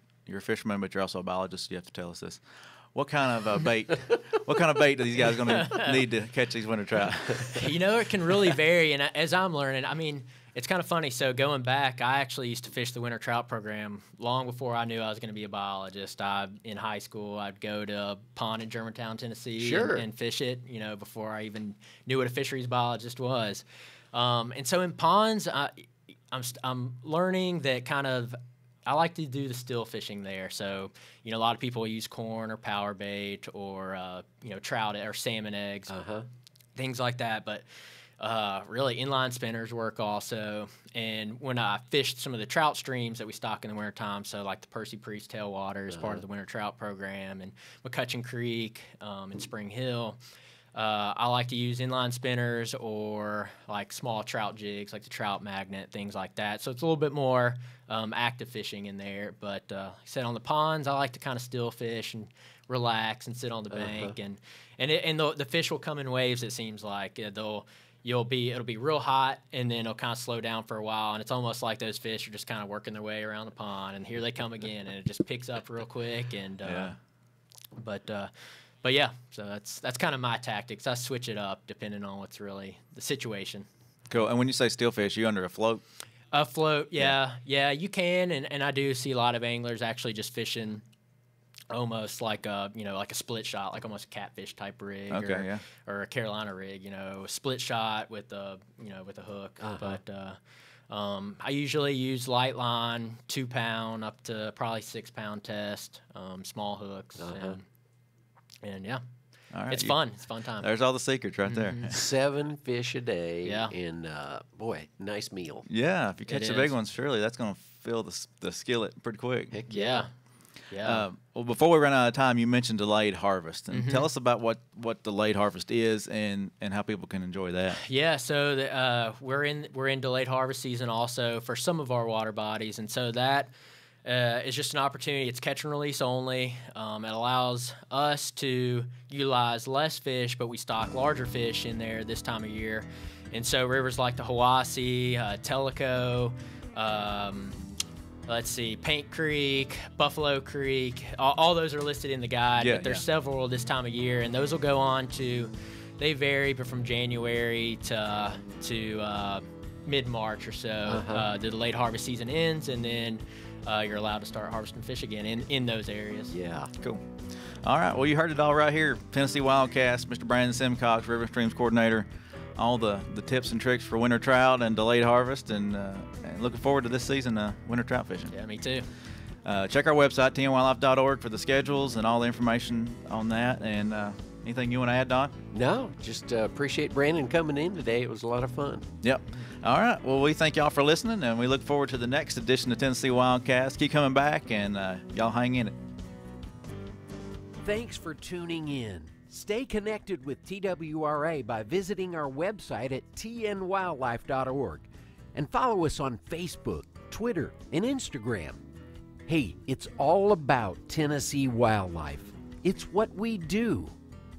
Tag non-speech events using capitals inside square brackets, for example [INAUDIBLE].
you're a fisherman, but you're also a biologist. You have to tell us this. What kind of uh, [LAUGHS] bait? what kind of bait do these guys going [LAUGHS] to need to catch these winter trout? you know, it can really vary. And as I'm learning, I mean, it's kind of funny. So going back, I actually used to fish the winter trout program long before I knew I was going to be a biologist. I in high school, I'd go to a pond in Germantown, Tennessee, Sure. and, and fish it. You know, before I even knew what a fisheries biologist was. Um, and so in ponds, I, I'm st- I'm learning that kind of I like to do the still fishing there. So, you know, a lot of people use corn or power bait or, uh, you know, trout or salmon eggs, Uh huh. things like that. But uh, really, inline spinners work also. And when I fished some of the trout streams that we stock in the wintertime, so like the Percy Priest Tailwater is part of the winter trout program, and McCutcheon Creek um, and Spring Hill. Uh, I like to use inline spinners or like small trout jigs, like the trout magnet, things like that. So it's a little bit more um, active fishing in there. But uh, like I said on the ponds, I like to kind of still fish and relax and sit on the bank, and and it, and the, the fish will come in waves. It seems like Uh, they'll you'll be it'll be real hot and then it'll kind of slow down for a while and it's almost like those fish are just kind of working their way around the pond and here they come again and it just picks up real quick and uh, Yeah. but uh, but yeah so that's that's kind of my tactics I switch it up depending on what's really the situation Cool. And when you say still fish, you under a float? a float yeah yeah you can and, and I do see a lot of anglers actually just fishing almost like a you know like a split shot like almost a catfish type rig Okay, or, yeah. or a Carolina rig you know a split shot with a you know with a hook Uh-huh. but uh, um, I usually use light line two pound up to probably six pound test um, small hooks Uh-huh. and, and yeah All right. it's you- fun it's fun time There's all the secrets right there. [LAUGHS] Seven fish a day. Yeah. And uh, boy, nice meal. Yeah, if you catch It the big ones, surely that's going to fill the, the skillet pretty quick. Heck yeah yeah Um, well, before we run out of time, you mentioned delayed harvest, and Mm-hmm. tell us about what, what delayed harvest is and, and how people can enjoy that. Yeah, so the, uh, we're in we're in delayed harvest season also for some of our water bodies, and so that uh, is just an opportunity. It's catch and release only. Um, it allows us to utilize less fish, but we stock larger fish in there this time of year. And so rivers like the Hiwassee, uh, Tellico, um, let's see, Paint Creek, Buffalo Creek, all, all those are listed in the guide. Yeah, but there's yeah. several this time of year, and those will go on to. They vary, but from January to to uh, mid March or so, Uh-huh. uh, the late harvest season ends, and then uh, you're allowed to start harvesting fish again in, in those areas. Yeah. Cool. All right. Well, you heard it all right here. Tennessee Wildcast, Mr. Brandon Simcox, River Streams Coordinator. All the, the tips and tricks for winter trout and delayed harvest, and, uh, and looking forward to this season uh, winter trout fishing. Yeah, me too. Uh, check our website, tnwildlife.org, for the schedules and all the information on that. And uh, anything you want to add, Don? No, just uh, appreciate Brandon coming in today. It was a lot of fun. Yep. All right. Well, we thank y'all for listening, and we look forward to the next edition of Tennessee Wildcast. Keep coming back, and uh, y'all hang in it. Thanks for tuning in. Stay connected with TWRA by visiting our website at tnwildlife.org and follow us on Facebook, Twitter, and Instagram. Hey, it's all about Tennessee wildlife. It's what we do.